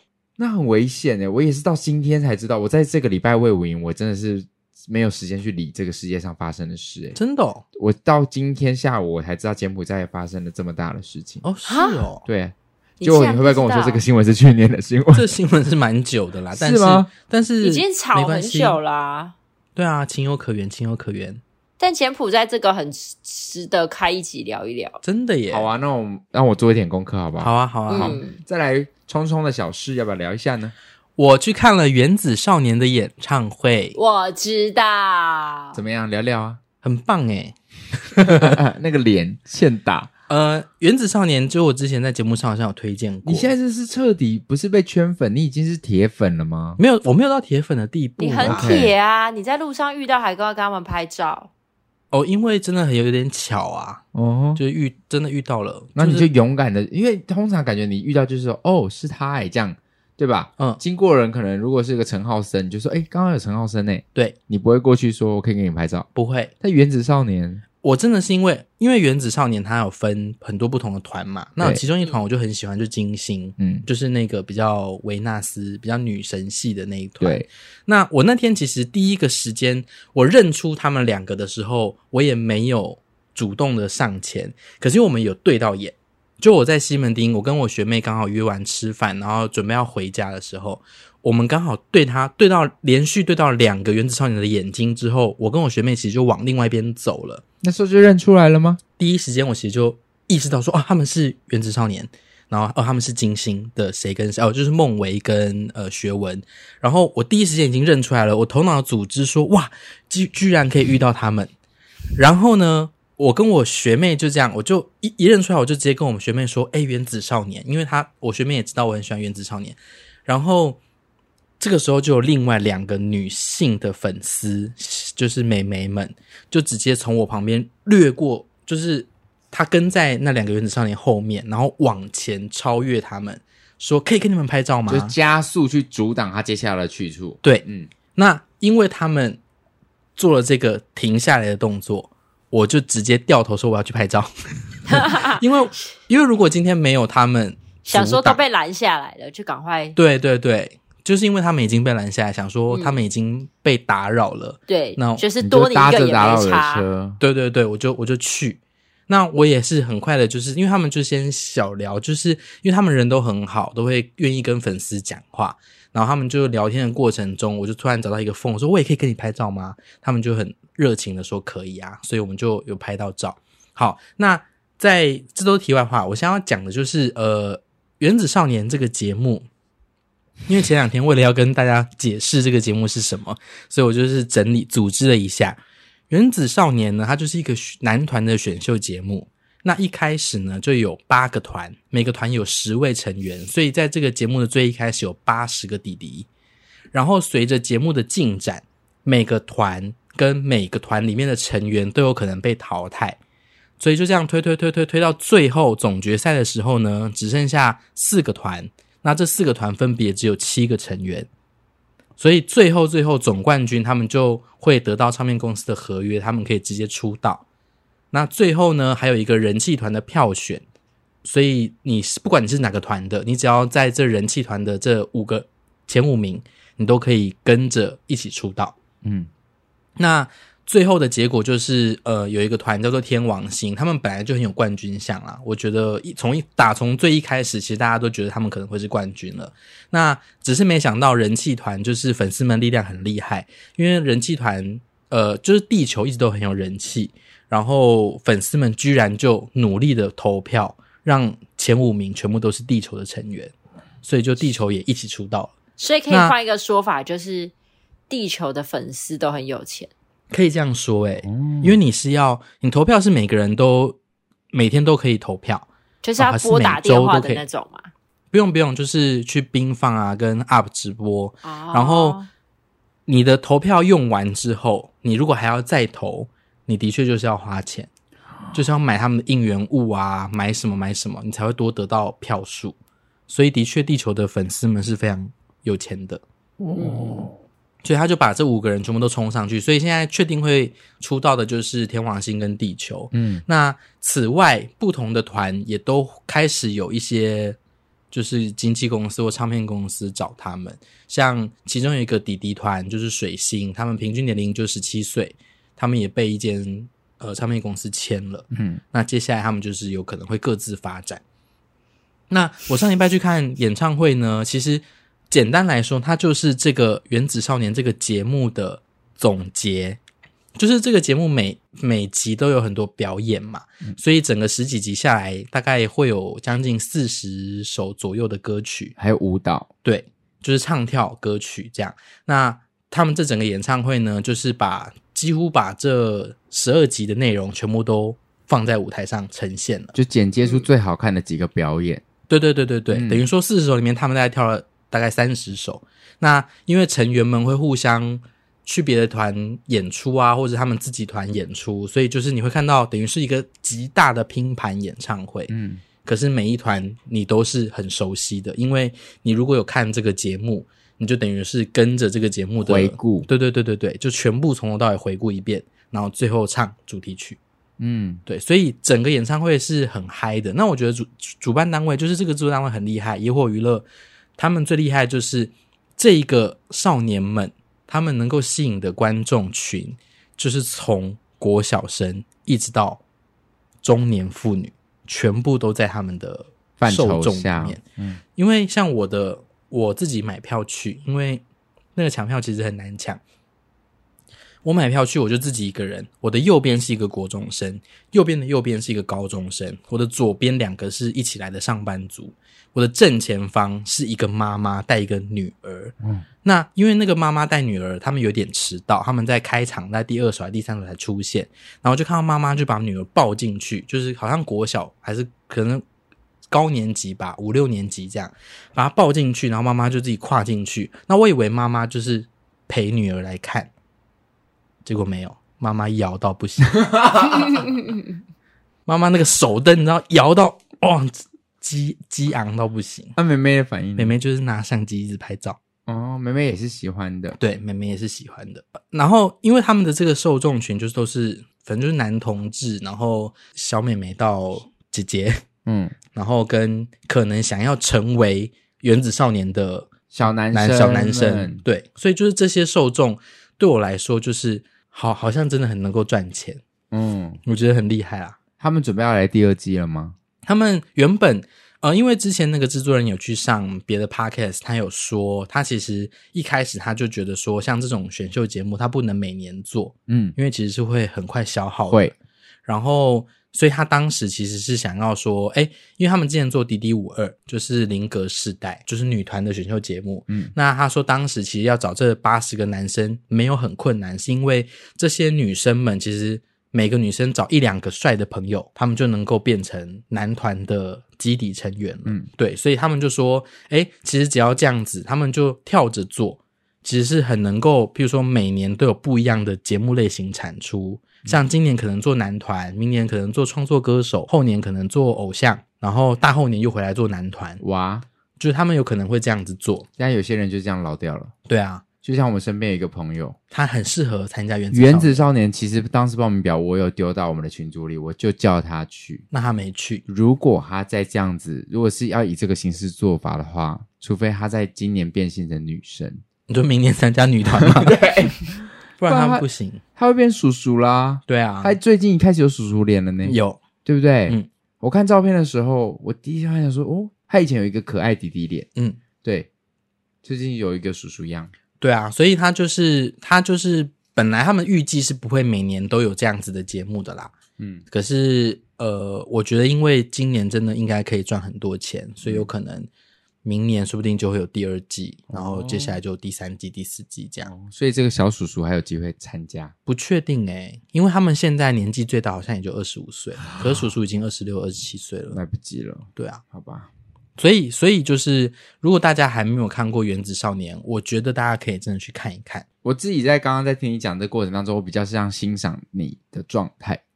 那很危险欸诶，我也是到今天才知道，我在这个礼拜魏武营，我真的是没有时间去理这个世界上发生的事诶。真的哦，我到今天下午我才知道柬埔寨发生了这么大的事情。啊哦是哦，对，啊你就竟你然会不会跟我知说道这个新闻是去年的新闻？这新闻是蛮久的 啦，但是吗但是已经没吵关很系久啦、对啊，情有可原，情有可原，但柬埔寨这个很值值得开一集聊一聊。真的 耶。好，啊，那我们让我做一点功课好不好？好啊，好啊，好。嗯，再来冲冲的小事，要不要聊一下呢？我去看了原子少年的演唱会，我知道。怎么样，聊聊 啊？很棒哎。那个脸欠打，呃，原子少年就我之前在节目上好像有推荐过，你现在这是彻底不是被圈粉，你已经是铁粉了吗？没有，我没有到铁粉的地步你啦，很 OK 铁啊！你在路上遇到还跟跟他们拍照，哦，因为真的很有点巧啊，哦，就遇真的遇到了，那你是就勇敢的，因为通常感觉你遇到就是说，哦，是他哎、这样对吧？嗯经过人可能如果是个陈浩森，你就说，哎、刚刚有陈浩森哎、对，你不会过去说我可以给你拍照。不会，但原子少年，我真的是因为因为原子少年他有分很多不同的团嘛，那对其中一团我就很喜欢，就金星，嗯，就是那个比较维纳斯、比较女神系的那一团。对，那我那天其实第一个时间我认出他们两个的时候，我也没有主动的上前，可是因为我们有对到眼。就我在西门町，我跟我学妹刚好约完吃饭，然后准备要回家的时候，我们刚好对他对到连续对到两个原子少年的眼睛之后，我跟我学妹其实就往另外一边走了。那时候就认出来了吗？第一时间我其实就意识到说，哦，他们是原子少年，然后哦，他们是金星的谁跟谁，哦，就是孟维跟呃学文。然后我第一时间已经认出来了，我头脑组织说，哇，居居然可以遇到他们。然后呢，我跟我学妹就这样，我就一一认出来，我就直接跟我们学妹说，哎，原子少年，因为她我学妹也知道我很喜欢原子少年。然后这个时候就有另外两个女性的粉丝，就是美眉们，就直接从我旁边掠过，就是她跟在那两个原子少年后面，然后往前超越他们，说可以跟你们拍照吗？就加速去阻挡他接下来的去处。对，嗯，那因为他们做了这个停下来的动作，我就直接掉头说我要去拍 照， 因为因为如果今天没有他们阻挡，想说都被拦下来了，就赶快对对对，就是因为他们已经被拦下来，想说嗯他们已经被打扰了，对那，就是你多就你搭一个着也打扰没的差。车，对对对，我就我就去。那我也是很快的，就是因为他们就先小聊，就是因为他们人都很好，都会愿意跟粉丝讲话。然后他们就聊天的过程中，我就突然找到一个缝，我说我也可以跟你拍照吗？他们就很热情的说可以啊，所以我们就有拍到照。好，那在这都是题外话，我想要讲的就是呃，《原子少年》这个节目，因为前两天为了要跟大家解释这个节目是什么，所以我就是整理组织了一下。原子少年呢，它就是一个选男团的选秀节目。那一开始呢，就有八个团，每个团有十位成员，所以在这个节目的最一开始有八十个弟弟。然后随着节目的进展，每个团跟每个团里面的成员都有可能被淘汰，所以就这样推推推推推到最后总决赛的时候呢，只剩下四个团。那这四个团分别只有七个成员，所以最后最后总冠军他们就会得到唱片公司的合约，他们可以直接出道。那最后呢，还有一个人气团的票选，所以你是不管你是哪个团的，你只要在这人气团的这五个前五名，你都可以跟着一起出道。嗯，那最后的结果就是，呃，有一个团叫做天王星，他们本来就很有冠军相啦。我觉得一从一打从最一开始，其实大家都觉得他们可能会是冠军了。那只是没想到人气团就是粉丝们力量很厉害，因为人气团呃就是地球一直都很有人气，然后粉丝们居然就努力的投票，让前五名全部都是地球的成员，所以就地球也一起出道了。所以可以那换一个说法，就是地球的粉丝都很有钱。可以这样说、欸，因为你是要你投票是每个人都每天都可以投票，就是要哦还是拨打每周电话都的可以那种嘛。不用不用，就是去冰放啊跟 UP 直播，哦然后你的投票用完之后，你如果还要再投，你的确就是要花钱，就是要买他们的应援物啊，买什么买什么，你才会多得到票数。所以的确，地球的粉丝们是非常有钱的。所以他就把这五个人全部都冲上去，所以现在确定会出道的就是天王星跟地球。嗯，那此外，不同的团也都开始有一些就是经纪公司或唱片公司找他们，像其中有一个弟弟团就是水星，他们平均年龄就十七岁，他们也被一间呃唱片公司签了。嗯，那接下来他们就是有可能会各自发展。那我上礼拜去看演唱会呢，其实简单来说，它就是这个《原子少年》这个节目的总结，就是这个节目每每集都有很多表演嘛，所以整个十几集下来，大概会有将近四十首左右的歌曲。还有舞蹈，对，就是唱跳歌曲这样。那他们这整个演唱会呢，就是把几乎把这十二集的内容全部都放在舞台上呈现了。就剪接出最好看的几个表演。对对对对对，嗯等于说四十首里面，他们大概跳了大概三十首。那因为成员们会互相去别的团演出啊，或者他们自己团演出，所以就是你会看到，等于是一个极大的拼盘演唱会。嗯，可是每一团你都是很熟悉的，因为你如果有看这个节目，你就等于是跟着这个节目的回顾对对对对对，就全部从头到尾回顾一遍，然后最后唱主题曲。嗯，对，所以整个演唱会是很嗨的。那我觉得主主办单位就是这个制作单位很厉害，野火娱乐他们最厉害就是这一个少年们，他们能够吸引的观众群，就是从国小生一直到中年妇女，全部都在他们的范受畴众里下面。，嗯，因为像我的我自己买票去，因为那个抢票其实很难抢。我买票去，我就自己一个人。我的右边是一个国中生，右边的右边是一个高中生，我的左边两个是一起来的上班族，我的正前方是一个妈妈带一个女儿。嗯嗯，那因为那个妈妈带女儿，他们有点迟到，他们在开场在第二首还是第三首才出现，然后就看到妈妈就把女儿抱进去，就是好像国小还是可能高年级吧，五六年级这样，把她抱进去，然后妈妈就自己跨进去。那我以为妈妈就是陪女儿来看，结果没有，妈妈摇到不行，妈妈那个手灯，你知道摇到哇，激激昂到不行。那、妹妹的反应呢，妹妹就是拿相机一直拍照，哦，妹妹也是喜欢的，对，妹妹也是喜欢的。然后，因为他们的这个受众群就是都是，反正就是男同志，然后小妹妹到姐姐， 嗯，然后跟可能想要成为原子少年的小男男生小男生们，对，所以就是这些受众对我来说，就是好，好像真的很能够赚钱，嗯，我觉得很厉害啊啦。他们准备要来第二季了吗？他们原本呃，因为之前那个制作人有去上别的 podcast，他有说，他其实一开始他就觉得说，像这种选秀节目，他不能每年做，嗯，因为其实是会很快消耗的。会，然后，所以他当时其实是想要说，哎，因为他们之前做《迪迪五二》，就是林格世代，就是女团的选秀节目。嗯，那他说当时其实要找这八十个男生没有很困难，是因为这些女生们其实每个女生找一两个帅的朋友，他们就能够变成男团的基底成员了。嗯，对，所以他们就说，哎，其实只要这样子，他们就跳着做。其实是很能够，譬如说每年都有不一样的节目类型产出，像今年可能做男团，明年可能做创作歌手，后年可能做偶像，然后大后年又回来做男团，哇，就是他们有可能会这样子做。现在有些人就这样老掉了，对啊，就像我们身边有一个朋友，他很适合参加原子少原年，子少年，其实当时报名表我有丢到我们的群组里，我就叫他去。那他没去，如果他再这样子，如果是要以这个形式做法的话，除非他在今年变性成女生， 你就明年参加女团嘛。不然他不然他们不行。他会变叔叔啦。对啊，他最近一开始有叔叔脸了呢，有对不对？嗯我看照片的时候，我第一下想说，哦，他以前有一个可爱弟弟脸，嗯，对，最近有一个叔叔样，对啊，所以他就是他就是本来他们预计是不会每年都有这样子的节目的啦。嗯，可是呃，我觉得因为今年真的应该可以赚很多钱，所以有可能明年说不定就会有第二季，然后接下来就有第三季、第四季这样，哦所以这个小叔叔还有机会参加。不确定诶、因为他们现在年纪最大好像也就二十五岁，可是叔叔已经二十六、二十七岁了。来不及了，对啊，好吧？所以所以就是，如果大家还没有看过《原子少年》，我觉得大家可以真的去看一看。我自己在刚刚在听你讲这过程当中，我比较像欣赏你的状态，